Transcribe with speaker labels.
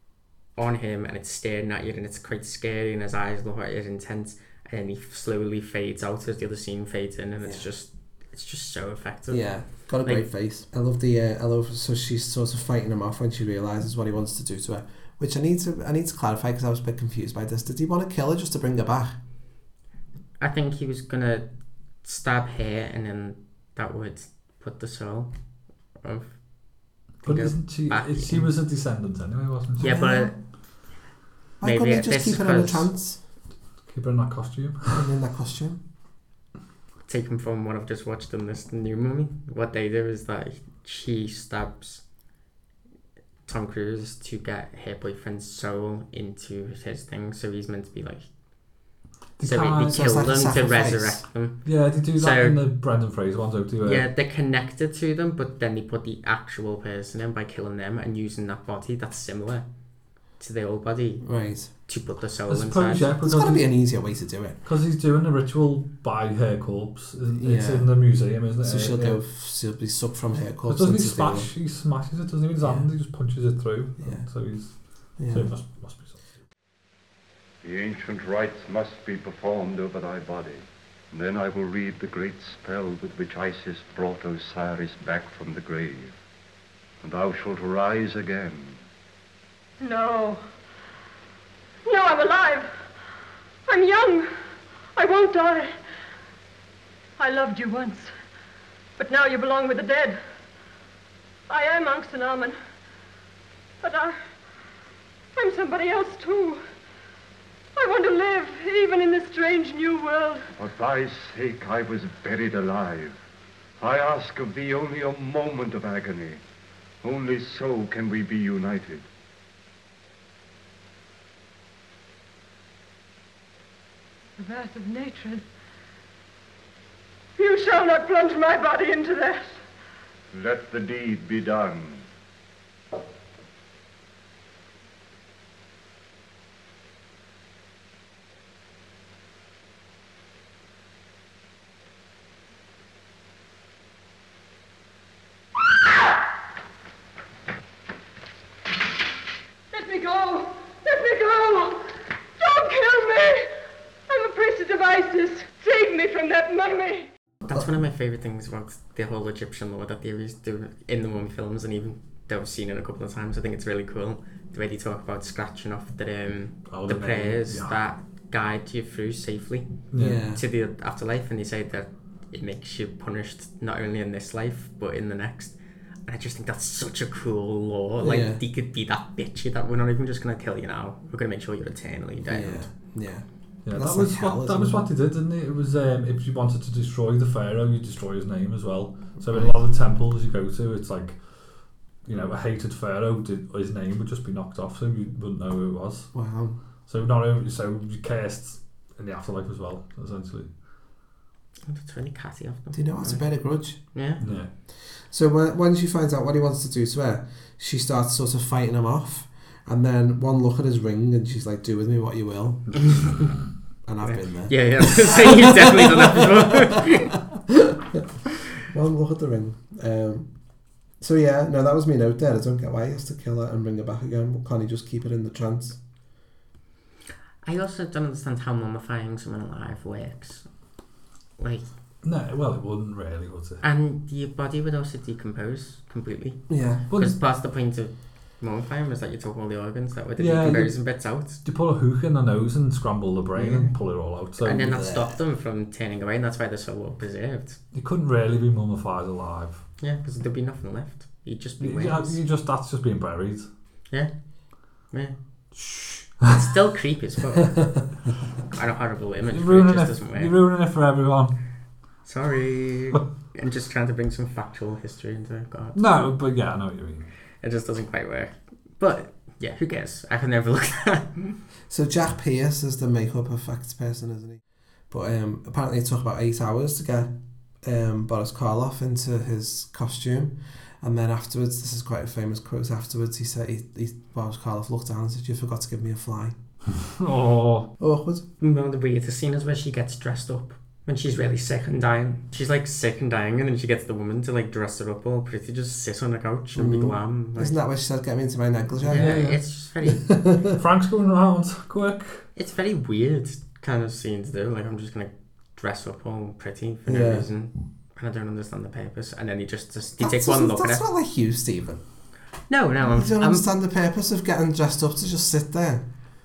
Speaker 1: on him and it's staring at you and it's quite scary and his eyes look at you intense and then he slowly fades out as the other scene fades in and it's just it's just so effective.
Speaker 2: Yeah, got a
Speaker 1: Like,
Speaker 2: great face. I love the. Uh, I love so she's sort of fighting him off when she realizes what he wants to do to her. Which I need to I need to clarify because I was a bit confused by this. Did he want to kill her just to bring her back?
Speaker 1: I think he was gonna stab here, and then that would put the soul of.
Speaker 3: But isn't she?
Speaker 1: back
Speaker 3: it- she
Speaker 1: in.
Speaker 3: was a descendant anyway, wasn't she?
Speaker 1: Yeah, but
Speaker 2: Why couldn't
Speaker 1: maybe
Speaker 2: he just
Speaker 1: this
Speaker 2: keep
Speaker 1: is
Speaker 2: her in a
Speaker 1: because
Speaker 2: trance?
Speaker 3: Keep her in that costume.
Speaker 2: And in that costume.
Speaker 1: taken from what I've just watched in this new movie, what they do is that she stabs Tom Cruise to get her boyfriend's soul into his thing, so he's meant to be like.
Speaker 3: They
Speaker 1: so they-
Speaker 3: can't-
Speaker 1: they
Speaker 3: so
Speaker 1: kill
Speaker 3: it's like a
Speaker 1: them to
Speaker 3: sacrifice.
Speaker 1: resurrect them.
Speaker 3: Yeah, they do that
Speaker 1: So-
Speaker 3: in the Brendan Fraser ones, don't they? where-
Speaker 1: Yeah, they're connected to them, but then they put the actual person in by killing them and using that body that's similar to the old body.
Speaker 2: Right.
Speaker 1: To put the soul
Speaker 3: I
Speaker 1: inside.
Speaker 3: suppose, yeah,
Speaker 2: There's got to be an easier way to do it.
Speaker 3: Because he's doing a ritual by her corpse. isn't it? It's
Speaker 2: Yeah.
Speaker 3: in the museum, isn't it?
Speaker 2: So she'll
Speaker 3: Yeah.
Speaker 2: go. She'll be sucked from her
Speaker 3: But
Speaker 2: corpse.
Speaker 3: doesn't he
Speaker 2: into the
Speaker 3: smash?
Speaker 2: one.
Speaker 3: He smashes it. Doesn't he? With his hand, he just punches it through.
Speaker 2: Yeah.
Speaker 3: So he's.
Speaker 2: Yeah.
Speaker 3: So it must, must be something.
Speaker 4: The ancient rites must be performed over thy body. And then I will read the great spell with which Isis brought Osiris back from the grave. And thou shalt rise again.
Speaker 5: No. No, I'm alive. I'm young. I won't die. I loved you once, but now you belong with the dead. I am Anxan Aman, but I, I'm somebody else too. I want to live, even in this strange new world.
Speaker 4: For thy sake I was buried alive. I ask of thee only a moment of agony. Only so can we be united.
Speaker 5: The wrath of nature. You shall not plunge my body into that.
Speaker 4: Let the deed be done.
Speaker 5: Let me go! Let me go! Don't kill me! I'm a priestess of Isis. Save me from that mummy!
Speaker 1: That's one of my favourite things about the whole Egyptian lore that they always do in the mummy films, and even though I've seen it a couple of times, I think it's really cool the way they talk about scratching off the um,
Speaker 3: Oh,
Speaker 1: the
Speaker 3: the name,
Speaker 1: prayers
Speaker 3: yeah.
Speaker 1: that guide you through safely
Speaker 3: Yeah. Yeah.
Speaker 1: to the afterlife, and they say that it makes you punished not only in this life but in the next. And I just think that's such a cool law. Like
Speaker 2: Yeah.
Speaker 1: they could be that bitchy that we're not even just gonna kill you now. We're gonna make sure you're eternally dead.
Speaker 2: Yeah.
Speaker 3: Yeah,
Speaker 2: That's
Speaker 3: that was
Speaker 2: like hell,
Speaker 3: what,
Speaker 2: isn't
Speaker 3: that was
Speaker 2: it?
Speaker 3: what they did, didn't it? It was um, if you wanted to destroy the pharaoh, you destroy his name as well. So in a lot of the temples you go to, it's like, you know, a hated pharaoh, did, his name would just be knocked off, so you wouldn't know who it was.
Speaker 2: Wow.
Speaker 3: So not only so you cursed in the afterlife as well, essentially.
Speaker 1: That's really catty of them.
Speaker 2: Do you know how to bear a grudge?
Speaker 1: Yeah.
Speaker 2: Mm-hmm.
Speaker 3: Yeah.
Speaker 2: So when, when she finds out what he wants to do to her, she starts sort of fighting him off. And then one look at his ring, and she's like, "Do with me what you will." and I've been there.
Speaker 1: Yeah, yeah. So you've definitely done that before.
Speaker 2: one look at the ring. Um, so yeah, no, that was me note there. I don't get why he has to kill her and bring her back again. Can't he just keep her in the trance?
Speaker 1: I also don't understand how mummifying someone alive works. Like,
Speaker 3: No, well, it wouldn't really, would it?
Speaker 1: and your body would also decompose completely.
Speaker 3: Yeah.
Speaker 1: Because that's the point of mummifying was that you took all the organs that were the
Speaker 3: Yeah, you-
Speaker 1: decomposing bits out.
Speaker 3: You pull a hook in the nose and scramble the brain and
Speaker 1: Yeah.
Speaker 3: pull it all out. So
Speaker 1: and then that
Speaker 3: you-
Speaker 1: stopped them from turning away, and that's why they're so well preserved.
Speaker 3: You couldn't really be mummified alive.
Speaker 1: Yeah, because there'd be nothing left. You'd just be
Speaker 3: You,
Speaker 1: waves.
Speaker 3: you just that's just being buried.
Speaker 1: Yeah. Yeah. It's still creepy as fuck. and a horrible image.
Speaker 3: You're
Speaker 1: but it
Speaker 3: ruining
Speaker 1: just
Speaker 3: it.
Speaker 1: doesn't work.
Speaker 3: You're ruining it for everyone.
Speaker 1: Sorry. I'm just trying to bring some factual history into it. God.
Speaker 3: No, but yeah, I know what you mean.
Speaker 1: It just doesn't quite work. But yeah, who cares? I can never look at that.
Speaker 2: So Jack Pierce is the makeup effects person, isn't he? But um, apparently it took about eight hours to get um, Boris Karloff into his costume. And then afterwards, this is quite a famous quote. Afterwards, he said, he, he, Boris Karloff looked down and said, You forgot to give me a fly.
Speaker 3: Oh.
Speaker 2: Awkward.
Speaker 1: One of the weirdest scenes is where she gets dressed up when she's really sick and dying. She's like sick and dying, and then she gets the woman to like dress her up all pretty, just sit on the couch and be
Speaker 2: Mm.
Speaker 1: glam. like-
Speaker 2: Isn't that where she said, Get me into my negligee?
Speaker 1: Yeah, it's just very.
Speaker 3: Frank's going around quick.
Speaker 1: It's very weird kind of scene to do. Like I'm just gonna dress up all pretty for no
Speaker 2: Yeah.
Speaker 1: reason, and I don't understand the purpose. And then he just, just he
Speaker 2: That
Speaker 1: takes one
Speaker 2: doesn't-
Speaker 1: look at
Speaker 2: That's
Speaker 1: it.
Speaker 2: not like you, Stephen.
Speaker 1: No, no, I'm-
Speaker 2: You don't
Speaker 1: I'm-
Speaker 2: understand the purpose of getting dressed up to just sit there.